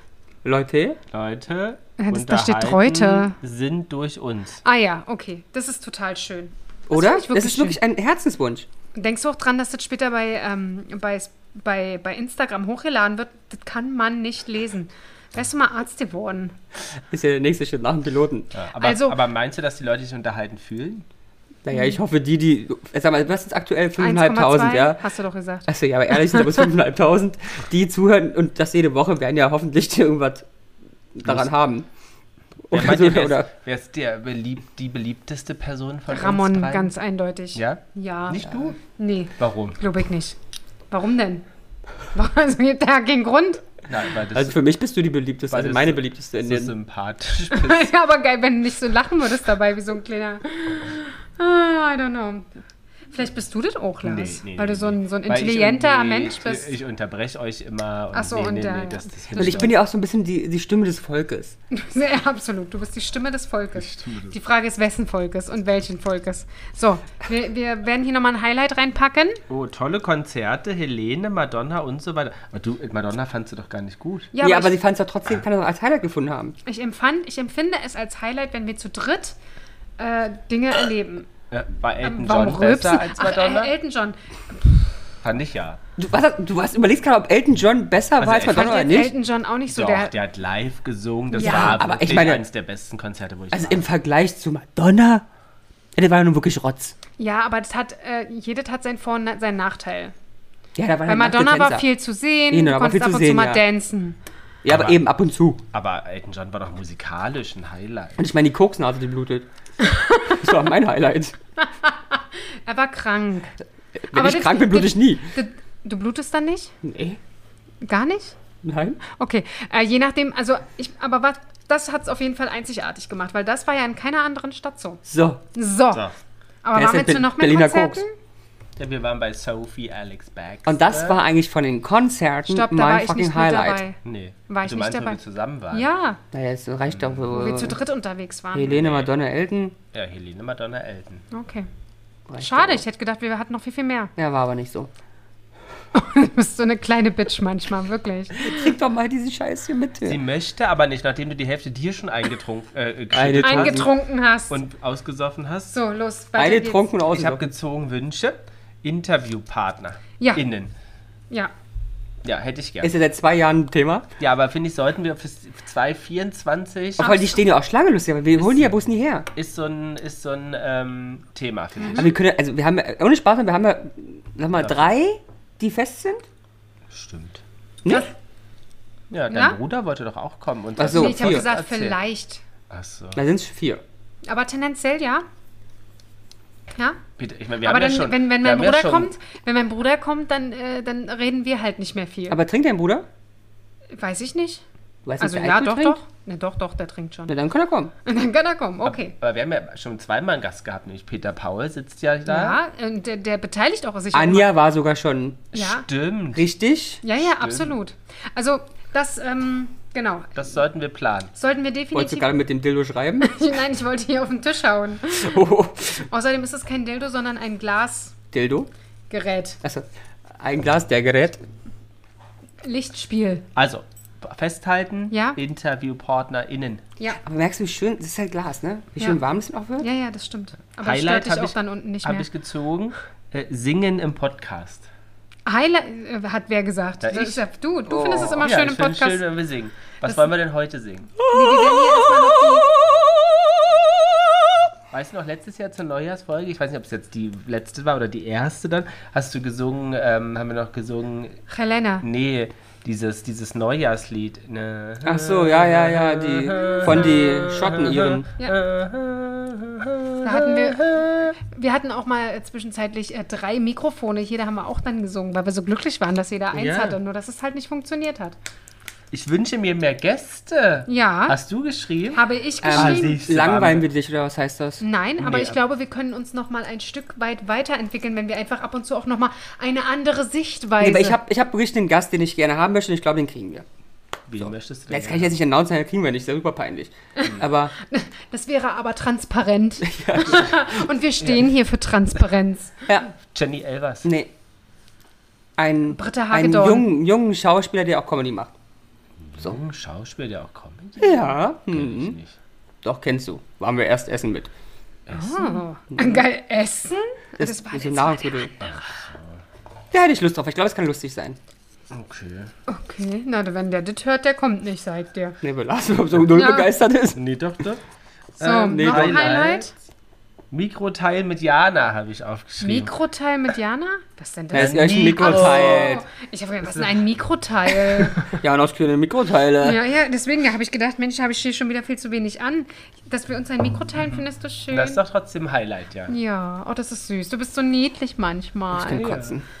Leute, Leute, Ja, das- da steht unterhalten Reute. sind durch uns. Ah ja, okay. Das ist total schön. oder? find ich wirklich das ist wirklich ein Herzenswunsch. Denkst du auch dran, dass das später bei, ähm, bei, bei, bei Instagram hochgeladen wird? Das kann man nicht lesen. Wärst du mal Arzt geworden? Ist ja der nächste Schritt nach dem Piloten. Ja, aber, Also- aber meinst du, dass die Leute sich unterhalten fühlen? Naja, ich hoffe, die, die. Sag mal, was ist aktuell? 5.500, 1,2? ja? Hast du doch gesagt. Achso, ja, aber ehrlich, da muss 5.500, die zuhören und das jede Woche werden ja hoffentlich irgendwas daran haben. Wer Oder, meint so, ihr, wer, ist, oder wer ist der beliebt, die beliebteste Person von uns Ramon, dreien? ganz eindeutig. Ja? Ja. Nicht du? Nee, Warum? glaube ich nicht. Warum denn? Also gibt da keinen Grund. Nein, weil das, also für mich bist du die beliebteste, Weil also das- meine beliebteste in so den. sympathisch ja, aber geil, wenn du nicht so lachen würdest dabei, wie so ein kleiner. Ah, I don't know. Vielleicht bist du das auch, Lars. weil du so ein, so ein Weil ich intelligenter irgendwie- Mensch bist. Ich unterbreche euch immer. Und Ach so, nee, und nee, der- nee, das, das Und ich hilft bin ja auch so ein bisschen die, die Stimme des Volkes. Ja, absolut. Du bist die Stimme des Volkes. Die Frage ist, wessen Volkes und welchen Volkes. So, wir, wir werden hier nochmal ein Highlight reinpacken. nicht. Oh, tolle Konzerte, Helene, Madonna und so weiter. Aber du, Madonna fandst du doch gar nicht gut. Ja, nee, aber, ich, Ah. sie fand es ja trotzdem, kann es auch als Highlight gefunden haben. ich empfand, ich empfinde es als Highlight, wenn wir zu dritt äh, Dinge erleben. Ja, Äh, war Elton Ähm, Warum John rülpsen? besser als Ach, Madonna? äh, Elton John. Fand ich ja. Du, was, du hast überlegst gerade, ob Elton John besser Also war als Elton- Madonna oder Fand nicht. jetzt Elton John auch nicht so Doch, der. der, hat live gesungen. Das Ja, war aber ich wirklich meine- eines der besten Konzerte, wo ich Also war. im Vergleich zu Madonna, ja, der war ja nun wirklich Rotz. Ja, aber das hat, äh, jedes hat seinen Vor- und seinen Nachteil. Ja, da war Bei der nackte Madonna war Tänzer. viel zu sehen, Genau, da war viel konntest ab zu und zu sehen, mal ja. dancen. Ja, aber, Aber- eben ab und zu. Aber Elton John war doch musikalisch ein Highlight. Und ich meine, die Koksnase, die blutet. Das war mein Highlight. Er war krank. Wenn Aber ich das- krank bin, blute ich nie. Das- Du blutest dann nicht? Nee, Gar nicht? nein. Okay, äh, je nachdem, also ich, aber was, das hat es auf jeden Fall einzigartig gemacht, weil das war ja in keiner anderen Stadt so. So, Also So. So. Aber Wer waren ist wir denn Be- zu noch mehr Berliner Konzerten? Koks? Ja, wir waren bei Sophie Alex Bax. und das war eigentlich von den Konzerten Äh. Stopp, da mein war ich fucking nicht Highlight. mit Nee. War ich du nicht meinst, dabei. Wo wir zusammen waren. dabei. Ja, Naja, es reicht doch. wo wir zu Äh, dritt unterwegs waren. Helene, Madonna, Elton. Ja, Helene Madonna Elton. Okay. Reicht Schade, ich hätte gedacht, wir hatten noch viel, viel mehr. doch. Ja, war aber nicht so. Du bist so eine kleine Bitch manchmal, wirklich. Trink doch mal diese Scheiße hier mit. Sie möchte aber nicht, nachdem du die Hälfte dir schon eingetrunken äh, Eine geschüttet hast Eingetrunken hast. und ausgesoffen hast. so, los. weiter Eine geht's. trunken und Ich habe ausgesoffen. gezogen Wünsche. Interviewpartner. Ja. Innen. Ja. Ja, hätte ich gern. Ist ja seit zwei Jahren ein Thema. Ja, aber finde ich, sollten wir für 224 Obwohl, die stehen ja auch Schlange, lustig, aber wir holen die ja bloß nie her. ist so ein, ist so ein ähm, Thema, Mhm. finde Aber wir können, also wir haben, ja- ohne Spaß, wir haben ja, sag mal, drei, die fest sind. ich. Stimmt. Ne? Ja, dein Na? Bruder wollte doch auch kommen. Und Ach so. Nee, ich habe vier. gesagt, Erzähl. vielleicht. Ach so. Da sind es vier. Aber tendenziell ja. Ja. Bitte, ich meine, wir Aber haben dann, ja schon. wenn, wenn mein wir haben ja Bruder schon- kommt, wenn mein Bruder kommt, dann, äh, dann reden wir halt nicht mehr viel. Aber trinkt dein Bruder? Weiß ich nicht. Du weißt Also nicht, wer ja, Alkohol doch, trinkt? doch. Ne, doch, doch, der trinkt schon. Na, dann kann er kommen. Dann kann er kommen, okay. Aber wir haben ja schon zweimal einen Gast gehabt, nämlich Peter Paul sitzt ja da. Ja, und der, der beteiligt auch sich. auch Anja war sogar schon immer. Ja, Stimmt. richtig. ja, ja absolut. Also, das, ähm, genau. Das sollten wir planen. Sollten wir Wolltest du definitiv. gerade mit dem Dildo schreiben? Nein, ich wollte hier auf den Tisch hauen. oh, Außerdem ist es kein Dildo, sondern ein Glasgerät. Dildo. Achso, ein Glas, der Gerät. Lichtspiel. Also, festhalten, Ja. InterviewpartnerInnen. Ja. Aber merkst du, wie schön, das ist halt Glas, ne? Wie Ja. schön warm das auch wird? Ja, ja, das stimmt. Aber Highlight Highlight stört dich hab auch ich- dann unten nicht Habe mehr. ich gezogen. Äh, singen im Podcast. Highlight äh, hat wer gesagt? Na, das ich. Oh. ist ja, du, du findest es immer ja, schön ich im find's Podcast. schön, nee, wenn wir singen. Was wollen wir denn heute singen? wir werden hier erstmal noch Weißt du noch, letztes Jahr zur Neujahrsfolge, ich weiß nicht, ob es jetzt die letzte war oder die erste dann, hast du gesungen, ähm, haben wir noch gesungen, die Helena. nee, dieses, dieses Neujahrslied. Ne? Ach so, ja, ja, ja, die von die Schotten ihren. Äh, Da hatten wir, wir hatten auch mal zwischenzeitlich äh, drei Mikrofone. Jeder haben wir auch dann gesungen, weil wir so glücklich waren, dass jeder eins Ja. hatte, nur dass es halt nicht funktioniert hat. Ich wünsche mir mehr Gäste. Ja. Hast du geschrieben? Habe ich Ah, geschrieben. siehst du, ähm, Langweilen Arme. wir dich, oder was heißt das? Nein, aber Nee, ich ab- glaube, wir können uns noch mal ein Stück weit weiterentwickeln, wenn wir einfach ab und zu auch noch mal eine andere Sichtweise. Nee, aber ich habe ich hab wirklich den Gast, den ich gerne haben möchte und ich glaube, den kriegen wir. Wen möchtest du Jetzt kann ich jetzt nicht announcen, den kriegen wir nicht, ist ja super peinlich. Mhm. Aber das wäre aber transparent. und wir stehen hier für Transparenz. ja, Jenny Elvers. nee. Ein, Britta einen Hagedorn. jungen, jungen Schauspieler, der auch Comedy macht. So ein Schauspieler, der auch kommt. Ja, Mhm. hm, Kenn ich nicht. doch, kennst du. Waren wir erst essen mit. Oh. Geil, Essen? Das, Das war ist so der Nahrungsmittel. Da hätte ich Lust drauf. Ich glaube, es kann lustig sein. Okay. Okay, na, wenn der das hört, der kommt nicht, sagt der. Nee, wir lassen, ob so null Ja. begeistert ist. Nee, doch, doch. So, Ähm, nee, noch ein Highlight. Highlight. Mikroteil mit Jana habe ich aufgeschrieben. Mikroteil mit Jana? Was denn Da das? ist ja ein Mikro- Mikroteil. Oh, ich habe gedacht, was ist denn ein Mikroteil? Ja, und auskühlende Mikroteile. ja, ja, deswegen habe ich gedacht, Mensch, habe ich hier schon wieder viel zu wenig an. Dass wir uns ein Mikro teilen, findest du schön. das ist doch trotzdem Highlight, ja. Ja, oh, das ist süß. Du bist so niedlich manchmal. Ich kann kotzen.